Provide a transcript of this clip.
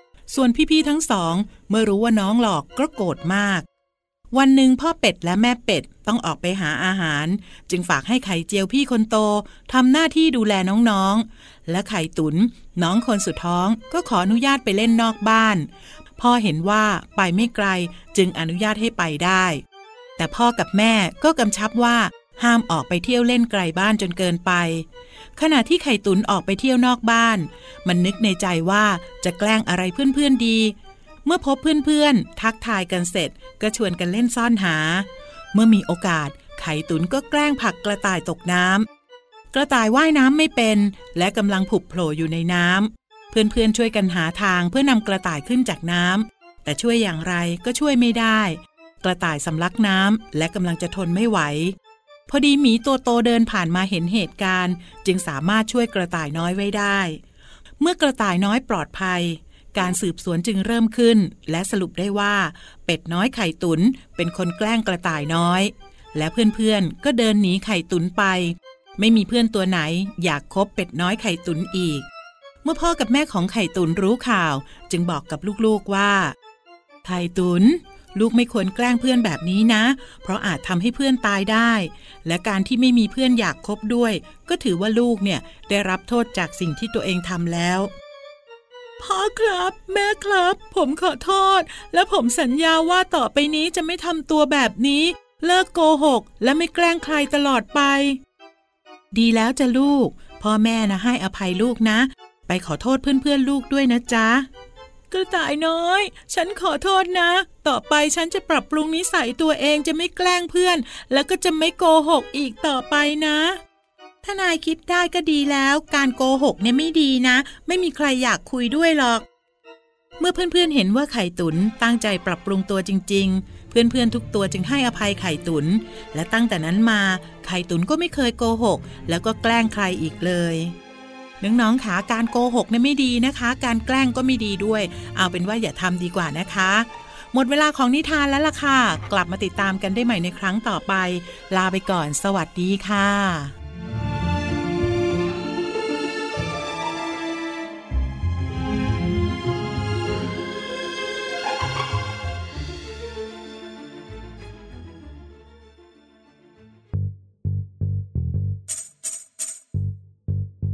ส่วนพี่ๆทั้งสอง เมื่อรู้ว่าน้องหลอกก็โกรธมาก วันหนึ่งพ่อเป็ดและแม่เป็ดต้องออกไปหาอาหาร จึงฝากให้ไข่เจียวพี่คนโตทำหน้าที่ดูแลน้องๆ และไข่ตุน น้องคนสุดท้องก็ขออนุญาตไปเล่นนอกบ้าน พ่อเห็นว่าไปไม่ไกลจึงอนุญาตให้ไปได้ แต่พ่อกับแม่ก็กำชับว่าห้ามออกไปเที่ยวเล่นไกลบ้านจนเกินไป ขณะที่ไข่ตุนออกไปเที่ยวนอกบ้าน มันนึกในใจว่าจะแกล้งอะไรเพื่อนๆดี เมื่อพบเพื่อนๆ ทักทายกันเสร็จ ก็ชวนกันเล่นซ่อนหา เมื่อมีโอกาส ไข่ตุนก็แกล้งผลักกระต่ายตกน้ำกระต่ายว่ายน้ำไม่เป็น และกำลังผุบโผล่อยู่ในน้ำเพื่อนๆช่วยกันหาทางเพื่อนำกระต่ายขึ้นจากน้ำแต่ช่วยอย่างไรก็ช่วยไม่ได้ กระต่ายสำลักน้ำและกำลังจะทนไม่ไหว พอดีหมีตัวโตเดินผ่านมาเห็นเหตุการณ์ จึงสามารถช่วยกระต่ายน้อยไว้ได้ เมื่อกระต่ายน้อยปลอดภัย การสืบสวนจึงเริ่มขึ้น และสรุปได้ว่า เป็ดน้อยไข่ตุนเป็นคนแกล้งกระต่ายน้อย และเพื่อนๆก็เดินหนีไข่ตุนไป ไม่มีเพื่อนตัวไหน อยากคบเป็ดน้อยไข่ตุนอีก เมื่อพ่อกับแม่ของไข่ตุนรู้ข่าว จึงบอกกับลูกๆว่า ไข่ตุน ลูกไม่ควรแกล้งเพื่อนแบบนี้นะ เพราะอาจทำให้เพื่อนตายได้ และการที่ไม่มีเพื่อนอยากคบด้วย ก็ถือว่าลูกเนี่ยได้รับโทษจากสิ่งที่ตัวเองทำแล้ว พ่อครับ แม่ครับ ผมขอโทษ และผมสัญญาว่าต่อไปนี้จะไม่ทำตัวแบบนี้ เลิกโกหก และไม่แกล้งใครตลอดไป ดีแล้วจะลูก พ่อแม่นะให้อภัยลูกนะ ไปขอโทษเพื่อนๆลูกด้วยนะจ๊ะ กระต่ายน้อย ฉันขอโทษนะ ต่อไปฉันจะปรับปรุงนิสัยตัวเองจะไม่แกล้งเพื่อน แล้วก็จะไม่โกหกอีกต่อไปนะ ถ้านายคิดได้ก็ดีแล้ว การโกหกเนี่ยไม่ดีนะ ไม่มีใครอยากคุยด้วยหรอก เมื่อเพื่อนๆเห็นว่าไข่ตุนตั้งใจปรับปรุงตัวจริง ๆ เพื่อนๆทุกตัวจึงให้อภัยไข่ตุน และตั้งแต่นั้นมา ไข่ตุนก็ไม่เคยโกหก แล้วก็แกล้งใครอีกเลย น้องๆขาการโกหกเนี่ยไม่ดีนะคะ การแกล้งก็ไม่ดีด้วย เอาเป็นว่าอย่าทำดีกว่านะคะ หมดเวลาของนิทานแล้วล่ะค่ะ กลับมาติดตามกันได้ใหม่ในครั้งต่อไป ลาไปก่อน สวัสดีค่ะ